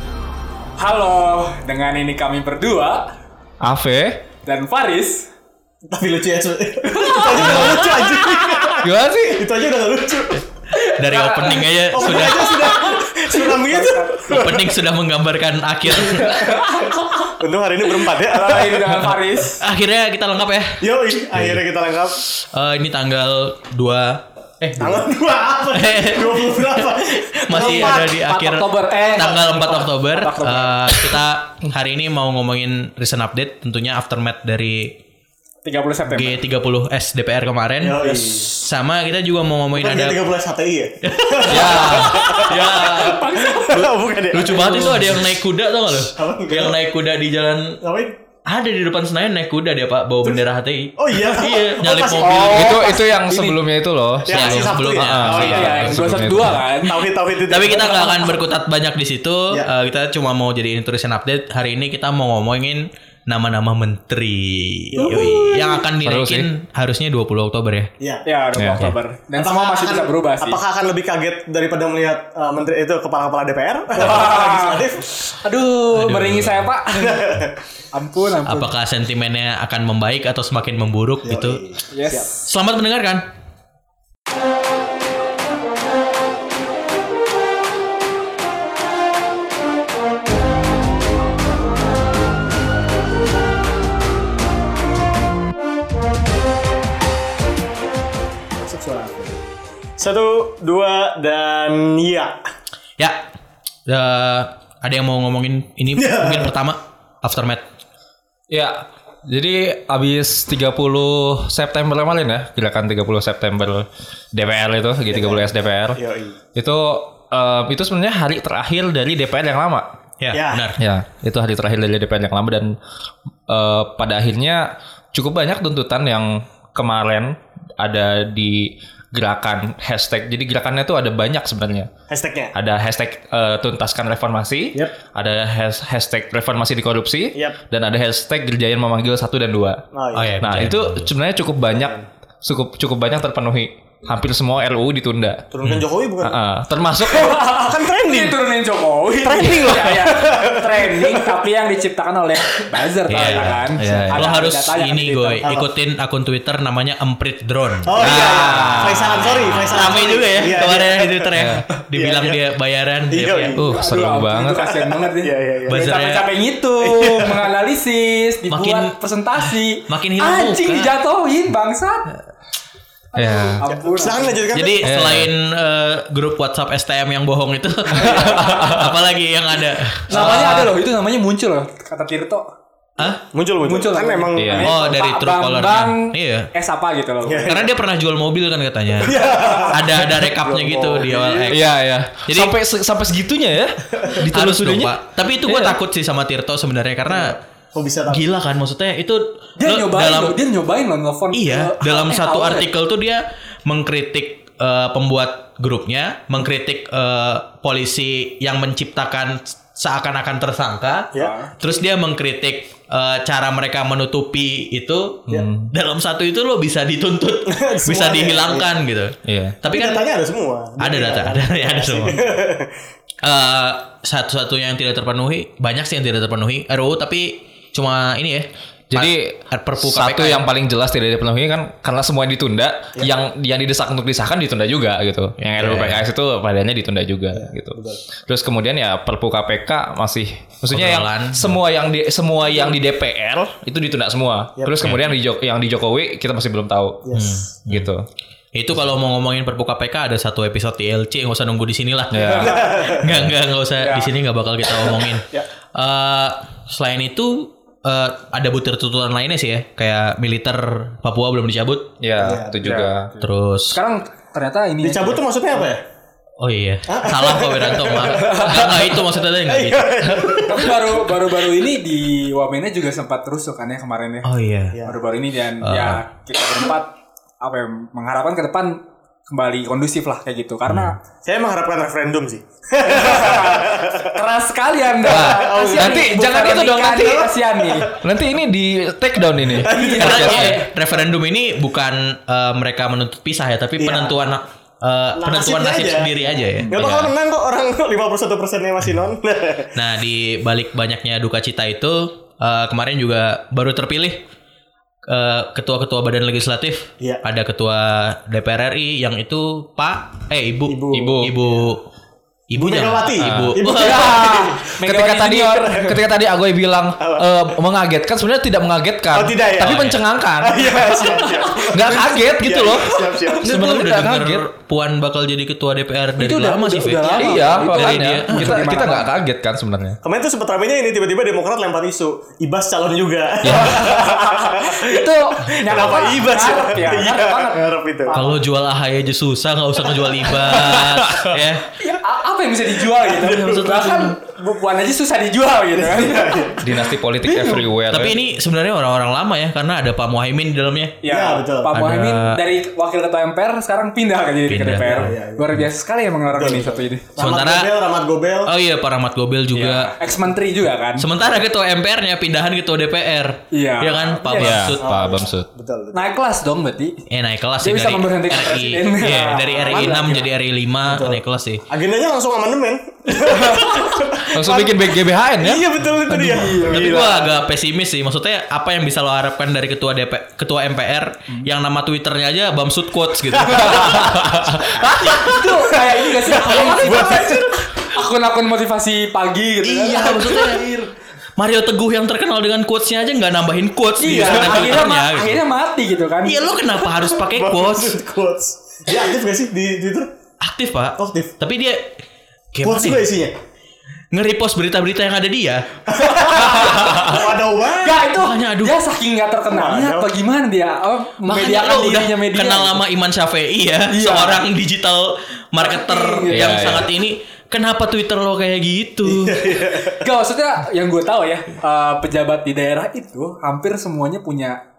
Halo, dengan ini kami berdua Ave dan Faris. Tapi lucu ya, Su. Itu aja udah lucu aja. Gimana sih? Itu aja udah lucu. Dari opening aja Oh, sudah aja sudah sudah begitu. opening sudah menggambarkan akhir. Untung hari ini berempat ya. Halo, ini dengan Faris. Akhirnya kita lengkap ya. Yo, akhirnya kita lengkap. Eh, ini tanggal 2 eh Tanggal dua apa? Dua puluh berapa? masih Empat. ada di 4 akhir Oktober. Eh, tanggal 4 Oktober. 4 Oktober. Eh, kita hari ini mau ngomongin recent update tentunya aftermath dari 30 September. G30S DPR kemarin. Yo, Sama kita juga mau ngomongin Bukan ada tiga belas HTI ya? ya ya Bukan ya? lucu banget itu ada yang naik kuda tau gak lo? Yang naik kuda di jalan Ngapain? Ada di depan Senayan naik kuda dia pak bawa bendera HTI. Oh iya. Iya, Oh, nyalip pas- mobil. Oh, itu itu yang sebelumnya itu loh. Ya, Sebelum- sebelumnya. ya. Ah, Oh Iya, iya. yang 212 kan. Tauhid tauhid itu. Tapi kita nggak akan berkutat banyak di situ. Ya. Eh, kita cuma mau jadi recent update. Hari ini kita mau ngomongin nama-nama menteri Yoi. yang akan dinaikin harusnya 20 Oktober ya. Iya. Ya, 20 Iya. Oktober. Dan semua masih akan- bisa berubah sih. Apakah akan lebih kaget daripada melihat uh, menteri itu kepala-kepala DPR? Legislatif. Aduh, meringi saya, Pak. ampun, ampun. Apakah sentimennya akan membaik atau semakin memburuk gitu? Yes. Selamat mendengarkan. Satu, dua, dan iya. Ya, eh, ada yang mau ngomongin ini mungkin pertama aftermath. Ya. Jadi abis 30 September kemarin ya, gerakan 30 September DPR itu, G30S DPR. Yoi. Itu eh, itu sebenarnya hari terakhir dari DPR yang lama. Ya, Ya. benar. Ya, itu hari terakhir dari DPR yang lama dan eh, pada akhirnya cukup banyak tuntutan yang kemarin ada di gerakan hashtag. Jadi gerakannya tuh ada banyak sebenarnya. Hashtagnya. Ada hashtag eh, tuntaskan reformasi, Yep. ada has- hashtag reformasi di korupsi, Yep. dan ada hashtag gerjayan memanggil satu dan dua. Oh, Oh iya. ya, Nah itu sebenarnya cukup banyak, cukup cukup banyak terpenuhi. Hampir semua RUU ditunda. Turunkan Jokowi bukan? Ah, termasuk kan Ini trending. turunin Jokowi. Trending loh. Ya, ya. Trending tapi yang diciptakan oleh buzzer Iya, ternyata kan. iya, iya. Ada Lo harus kan ini gue ikutin akun Twitter namanya Emprit Drone. Oh iya. Ah. Faisal sorry, Faisal. Rame juga ya Iya, kemarin iya. di Twitter ya. Dibilang Iya, iya. dia bayaran. Iya, dia- iya. uh Aduh, seru ampun, banget. Itu kasihan banget nih. Iya, iya, iya. Buzzernya- capek-capek gitu menganalisis, dibuat Makin- presentasi. makin hilang Anjing dijatuhin bangsat. Ya. Ampun. Silakan lanjutkan. Jadi selain eh, grup WhatsApp STM yang bohong itu, apalagi yang ada? namanya ada loh, itu namanya muncul loh kata Tirto. Hah? muncul muncul. Muncul kan memang Iya. Oh dari Pak True Caller. Bambang Iya. Eh apa gitu loh. Karena dia pernah jual mobil kan katanya. ada ada rekapnya gitu di OLX. Iya ya. Jadi- sampai sampai segitunya ya. Harus dong Ditelusurinnya. pak. Tapi itu gue Iya. takut sih sama Tirto sebenarnya karena Kok bisa tahu? gila kan maksudnya itu Dia lo nyobain dalam loh, dia nyobain loh nelfon. Iya, ke- dalam eh, satu awal ya. artikel tuh dia mengkritik eh, pembuat grupnya, mengkritik eh, polisi yang menciptakan seakan-akan tersangka. Ya. Terus dia mengkritik eh, cara mereka menutupi itu. Dalam satu itu lo bisa dituntut, bisa dihilangkan gitu. Iya. Tapi kan datanya ada semua. ada data, ada ya, ada semua. Eh, satu-satunya yang tidak terpenuhi, banyak sih yang tidak terpenuhi RUU tapi cuma ini ya. Jadi Perpu satu KPK yang paling jelas tidak dipenuhi kan karena semua ditunda, yang yang didesak untuk disahkan ditunda juga gitu. Yang RUU PKS itu padanya ditunda juga gitu. Terus kemudian ya Perpu KPK masih maksudnya yang semua yang di semua yang di DPR itu ditunda semua. Terus kemudian di Jok- yang di Jokowi kita masih belum tahu. Yes. Gitu. Itu kalau mau ngomongin Perpu KPK ada satu episode TLC nggak usah nunggu di sini lah. Ya. nggak nggak nggak usah di sini nggak bakal kita omongin. Ya. Eh, selain itu eh, ada butir tuntutan lainnya sih ya kayak militer Papua belum dicabut. Ya, itu juga. Terus Sekarang ternyata ini Dicabut tuh maksudnya apa ya? oh iya salah kok Wiranto maaf. Nggak, nggak itu maksudnya tadi nggak gitu. Tapi baru baru baru ini di Wamena juga sempat rusuh kan ya kemarin ya. Oh iya. Baru-baru ini dan ya kita berempat apa ya mengharapkan ke depan kembali kondusif lah kayak gitu karena Saya mengharapkan referendum sih. keras sekali anda. Nah, nanti nih, jangan itu dong, nanti. nih, kasihan nih. Nanti ini di take down ini. Karena eh, referendum ini bukan eh, mereka menuntut pisah ya, tapi Iya. penentuan eh, penentuan nasib aja. sendiri aja ya. Gak bakal Iya. menang kok orang 51 persennya masih non. Nah, di balik banyaknya duka cita itu eh, kemarin juga baru terpilih eh, ketua-ketua badan legislatif. Iya. Ada ketua DPR RI yang itu Pak eh Ibu Ibu. Ibu Ibu Ibu Megawati. Ibu. Ibu. ketika tadi ketika tadi Agoy bilang eh, mengagetkan sebenarnya tidak mengagetkan Oh, tidak ya? tapi Oh, iya. mencengangkan Iya, siap, siap. nggak kaget gitu Iya, loh iya, Siap, siap. Sebenarnya udah denger kaget. Puan bakal jadi ketua DPR dari udah- lama sih, udah- lama. iya makanya dia. kita kita nggak kaget kan sebenarnya Kemarin tuh sempat ramenya ini tiba-tiba Demokrat lempar isu Ibas calon juga. Iya. itu Kenapa Ibas ya? ya Iya. Kalau jual AHY aja susah, nggak usah ngejual Ibas, ya. Apa yang bisa dijual gitu? Bahkan Bu Puan aja susah dijual gitu kan dinasti politik everywhere Tapi ya. ini sebenarnya orang-orang lama ya, karena ada Pak Muhaimin di dalamnya. Ya, betul. Pak Ada- Muhaimin dari wakil ketua MPR sekarang pindah kan jadi ke Pindah. DPR. Iya, iya. Luar biasa sekali emang orang ini satu ini. Rahmat Sementara- Gobel, Rahmat Gobel. Oh iya, Pak Rahmat Gobel juga. Ex menteri juga kan. Sementara ketua MPR-nya pindahan ketua DPR. Iya. Iya kan, Pak Iya. Bamsud. Pak Bamsud Betul. betul. Naik kelas dong berarti. Eh naik kelas Dia sih bisa dari RI. presiden. Iya, dari RI 6 Mantap, jadi RI 5 naik kelas sih. Agendanya langsung amandemen. langsung bikin GBHN ya Iya betul itu dia. Tapi gua agak pesimis sih. Maksudnya apa yang bisa lo harapkan dari ketua DP, ketua MPR yang nama Twitternya aja Bamsud quotes gitu. Itu kayak ini gak sih? Akun-akun motivasi pagi gitu kan. iya, maksudnya Mario Teguh yang terkenal dengan quotesnya aja nggak nambahin quotes di Iya, username akhirnya, ma- gitu. akhirnya mati gitu kan. Iya lo kenapa harus pakai quotes? Quotes. Dia aktif gak sih di Twitter? Aktif pak. Aktif. Tapi dia Quotes gimana juga ya? isinya. Nge-repost berita-berita yang ada dia. Waduh banget. Gak itu Makanya, aduh. dia saking gak terkenalnya apa gimana dia? Oh, Makanya memediakan lo udah media. kenal lama Iman Syafei ya, Iya. seorang digital marketer Iya, yang iya. sangat ini. Kenapa Twitter lo kayak gitu? Gak maksudnya yang gue tahu ya eh, pejabat di daerah itu hampir semuanya punya